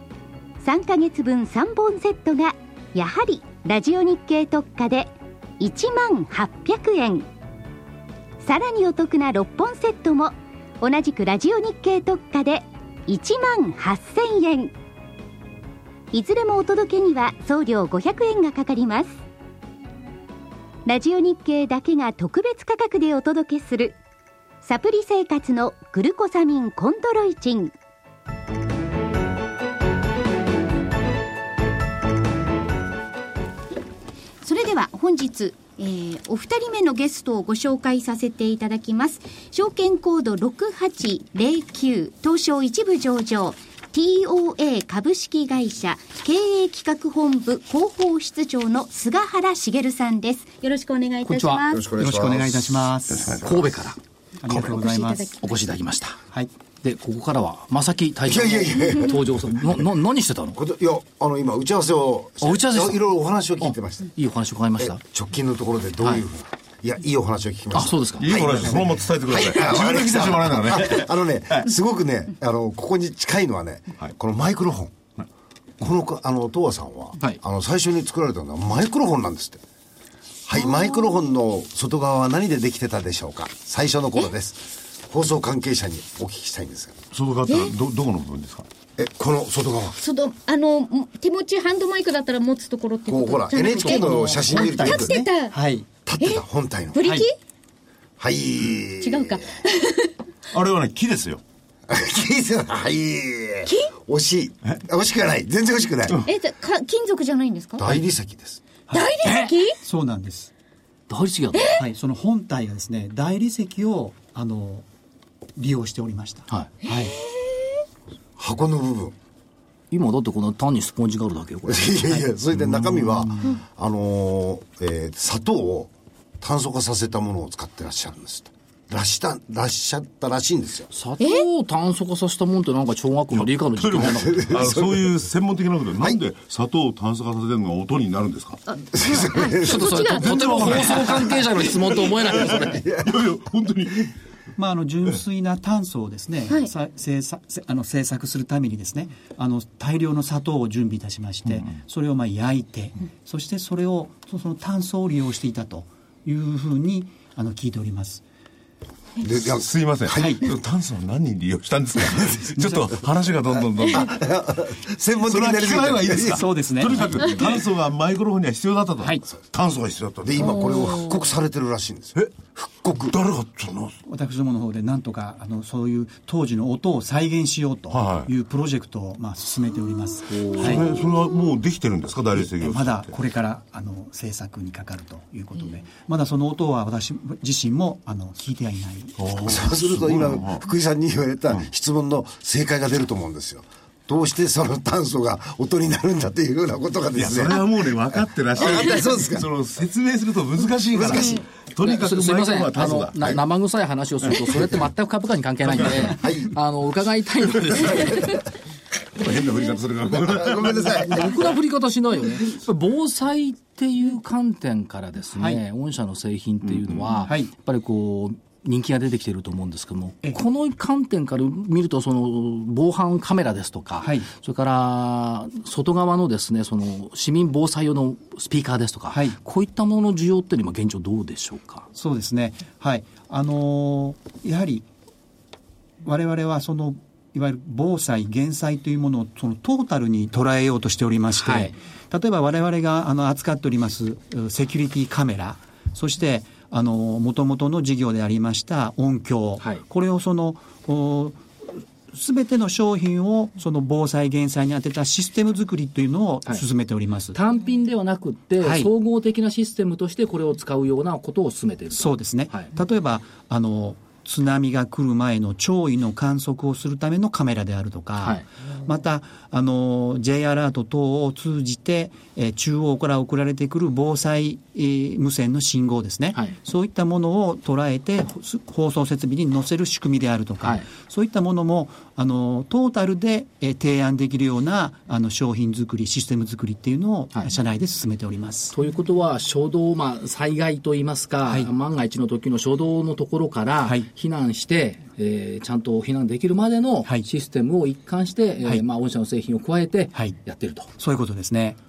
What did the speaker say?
3ヶ月分3本セットがやはりラジオ日経特価で1万800円さらにお得な6本セットも同じくラジオ日経特価で1万8000円いずれもお届けには送料500円がかかりますラジオ日経だけが特別価格でお届けするサプリ生活のグルコサミンコンドロイチンそれでは本日、えーお二人目のゲストをご紹介させていただきます。証券コード6809東証一部上場 TOA 株式会社経営企画本部広報室長の菅原茂さんです。よろしくお願いいたします。よろしくお願いいたします。す神戸からありがとうございまお越しいただすき。お越しいただきました。はい。で、ここからは、正木隊長のいやいやいや登場さん、な、な、何してたのこといやあの今打ち合わせをしてあ打ち合わせですかいろいろお話を聞いてましたいいお話伺いましえた。直近のところでどういうふうな、い、やいいお話を聞きましたあそうですかいい話、そのまま伝えてください。自分で来てしまわないからね。あのね、すごくね、あの、ここに近いのはね、このマイクロフォン。このか、あの、東和さんは、はいあの、最初に作られたのはマイクロフォンなんですって。はい、マイクロフォンの外側は何でできてたでしょうか最初の頃です。放送関係者にお聞きしたいんですが。外側ってのはど、どこの部分ですかえ、この外側。そのあのも手持ちハンドマイクだったら持つところってここう、とほら、じゃなくて NHK の写真見るとよく立ってね、た、はい。立ってた、本体の。ブリキ、はい。違うかあれはね、木ですよ。聞いてないはい。惜しい。あ惜しくはない。全然惜しくない。えじゃか金属じゃないんですか大理石です。大理石そうなんです。大理石だと。はい。その本体がですね、大理石を、あの、利用しておりました。はい。はい。箱の部分。今だってこの単にスポンジがあるだけよ、これ。いやいや、それで中身は、あのーえー砂糖を炭素化させたものを使ってらっしゃるんですってらした、らっしゃったらしいんですよ。砂糖を炭素化させたもんってなんか小学校の理科のと実に験かだくな。あのそういう専門的なことで、なんで砂糖を炭素化させるのが音になるんですかちょっとそれ、とても放送関係者の質問と思えないですね。いやいや、本当に。まあ、あの純粋な炭素をですね、さ生産せあの製作するためにですねあの大量の砂糖を準備いたしまして、それをまあ焼いて、そしてそれをそその炭素を利用していたというふうにあの聞いておりますで、いやすいません。はい。炭素を何に利用したんですかちょっと話がどんどんどんどん。専門それは的になり聞すかない方がいいぎですて。かそうですねとにかく炭素がマイクロフォンには必要だったと。はい炭素が必要だったと。で、今これを復刻されてるらしいんですよ。え復刻誰がその私どもの方でなんとかあのそういう当時の音を再現しようとはいいうプロジェクトをまあ進めております、そはれいそれはもうできてるんですか大理石業者ってまだこれからあの制作にかかるということで、まだその音は私自身もあの聞いてはいないそうすると今、福井さんに言われた質問の正解が出ると思うんですよ。どうしてその炭素が音になるんだっていうようなことがいでやすそねれ。はもうね分かってらっしゃあ分かっるたそうですかの説明すると難しいから難しとにかくすすいマイまクせロん、はあ炭素のだ、な生臭い話をすると、それって全く株価に関係ないんで、あの、伺いたいのはですね、変な振り方するからごめんなさい。僕な振り方しないよね。防災っていう観点からですね、御社の製品っていうのは、はいやっぱりこう、人気が出てきてると思うんですけども、えこの観点から見ると、その、防犯カメラですとか、はいそれから、外側のですね、その、市民防災用のスピーカーですとか、はいこういったものの需要っていうのは今現状どうでしょうかそうですね、はいあのーやはり我々はそのいわゆる防災・減災というものをそのトータルに捉えようとしておりまして、はい例えば我々があの扱っておりますうセキュリティカメラそしてあの元々の事業でありました音響、はいこれをそのお全ての商品をその防災・減災に当てたシステム作りというのをはい進めております。単品ではなくって、はい総合的なシステムとしてこれを使うようなことを進めているとそうですね、はい例えばあの津波が来る前の潮位の観測をするためのカメラであるとか、はいまたあの J アラート等を通じて、えー中央から送られてくる防災、えー無線の信号ですね、はいそういったものを捉えてほす放送設備に載せる仕組みであるとか、はいそういったものもあのトータルで、えー提案できるようなあの商品作りシステム作りっていうのを、はい社内で進めております。ということは、衝動、まあ、災害といいますか、はい万が一の時の衝動のところから、はい避難して、えーちゃんと避難できるまでのはいシステムを一貫して、えーはいまあ、御社の製品を加えてはい、やってると。そういうことですね。